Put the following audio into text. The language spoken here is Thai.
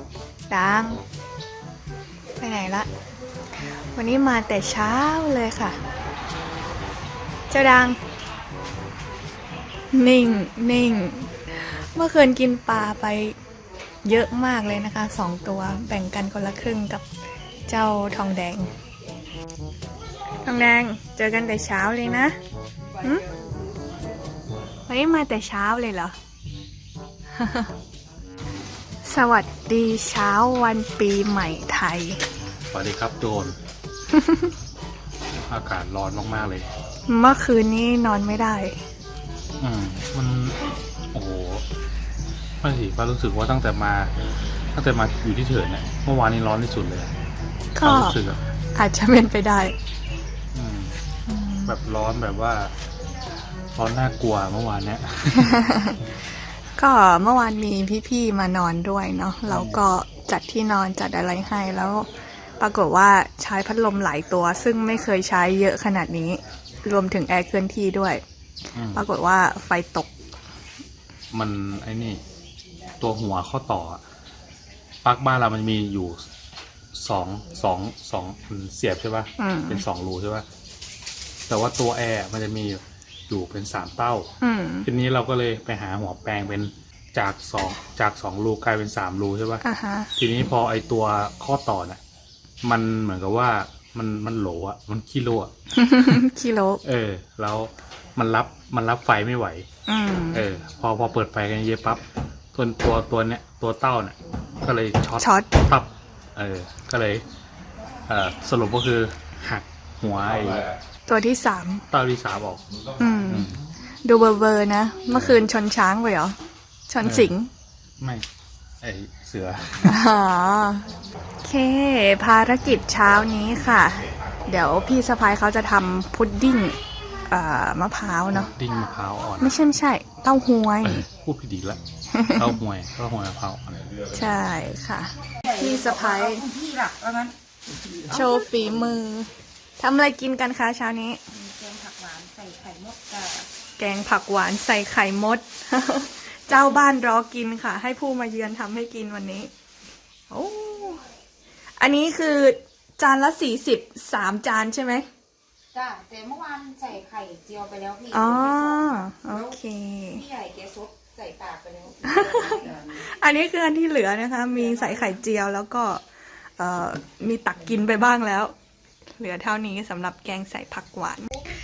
ดัง ไปไหนละ วันนี้มาแต่เช้าเลยค่ะ เจ้าดัง นิ่งนิ่ง เมื่อคืนกินปลาไปเยอะมากเลยนะคะสองตัวแบ่งกันคนละครึ่งกับเจ้าทองแดง ทองแดง เจอกันแต่เช้าเลยนะ หึวันนี้มาแต่เช้าเลยเหรอ สวัสดีเช้าวันปีใหม่ไทย สวัสดีครับโจน อากาศร้อนมากๆเลย เมื่อคืนนี้นอนไม่ได้ อืม มัน โอ้โหไม่สิป้ารู้สึกว่าตั้งแต่มา ตั้งแต่มาอยู่ที่เถิดเนี่ยเมื่อวานนี้ร้อนที่สุดเลยอะก็ความรู้สึกอะอาจจะเป็นไปได้ อืม แบบร้อนแบบว่า ร้อนน่ากลัวเมื่อวานเนี้ย ก็เมื่อวานมีพี่ๆมานอนด้วยเนาะเราก็จัดที่นอนจัดอะไรให้แล้ว ปรากฏว่าใช้พัดลมหลายตัว ซึ่งไม่เคยใช้เยอะขนาดนี้ รวมถึงแอร์เคลื่อนที่ด้วย อืม ปรากฏว่าไฟตก มันไอ้นี่ ตัวหัวข้อต่ออะปลั๊กบ้านเรามันมีอยู่สองสองสองมันเสียบใช่ปะอืม เป็นสองรูใช่ปะแต่ว่าตัวแอร์มันจะมี อยู่เป็นสามเต้า อืมทีนี้เราก็เลยไปหาหัวแปลงเป็นจากสองจากสองรูกลายเป็นสามรูใช่ปะอะฮะ ทีนี้พอไอตัวข้อต่อเนี่ยมันเหมือนกับว่ามันมันโหลอะมันขี้โลอะกิโลเออ แล้วมันรับมันรับไฟไม่ไหว อืมเออ พอพอเปิดไฟกันเยอะปั๊บตัวตัวตัวเนี้ยตัวเต้าเนี่ยก็เลยช็อตช็อตตับ เออ ก็เลย เออสรุปก็คือหักหัวไอ้ ตัวที่สามเต้าที่สามออกอืมอืม ดูเบอร์เบอร์ๆนะ เมื่อคืนชนช้างไปเหรอ ชนสิงห์ไม่ไอเสือ อ๋อโอเค ภารกิจเช้านี้ค่ะ เดี๋ยวพี่สะพ้ายเขาจะทำพุดดิ้งเอ่อมะพร้าวเนาะดิ้งมะพร้าวอ่อนไม่ใช่ไม่ใช่ เต้าหวย เออพูดผิดอีกแล้วเต้าหวยเต้าหวยมะพร้าวอ่อน ใช่ค่ะ พี่สะพ้ายพี่หลักแล้วนั้น โชว์ฝีมือ ทำอะไรกินกันคะเช้านี้ มีแกงผักหวานใส่ไข่มดกับแกงผักหวานใส่ไข่มด เจ้าบ้านรอกินค่ะ ให้ผู้มาเยือนทำให้กินวันนี้ โอ้อันนี้คือจานละสี่สิบสามจานใช่ไหมจ้าแต่เมื่อวานใส่ไข่เจียวไปแล้วพี่อ๋อตัวโอที่สเคองพี่ใหญ่แกซุปใส่ปากไปแล้ว อันนี้คืออันที่เหลือนะคะ มีใส่ไข่เจียวแล้วก็เอ่อมีตักกินไปบ้างแล้ว เหลือเท่านี้สำหรับแกงใส่ผักหวาน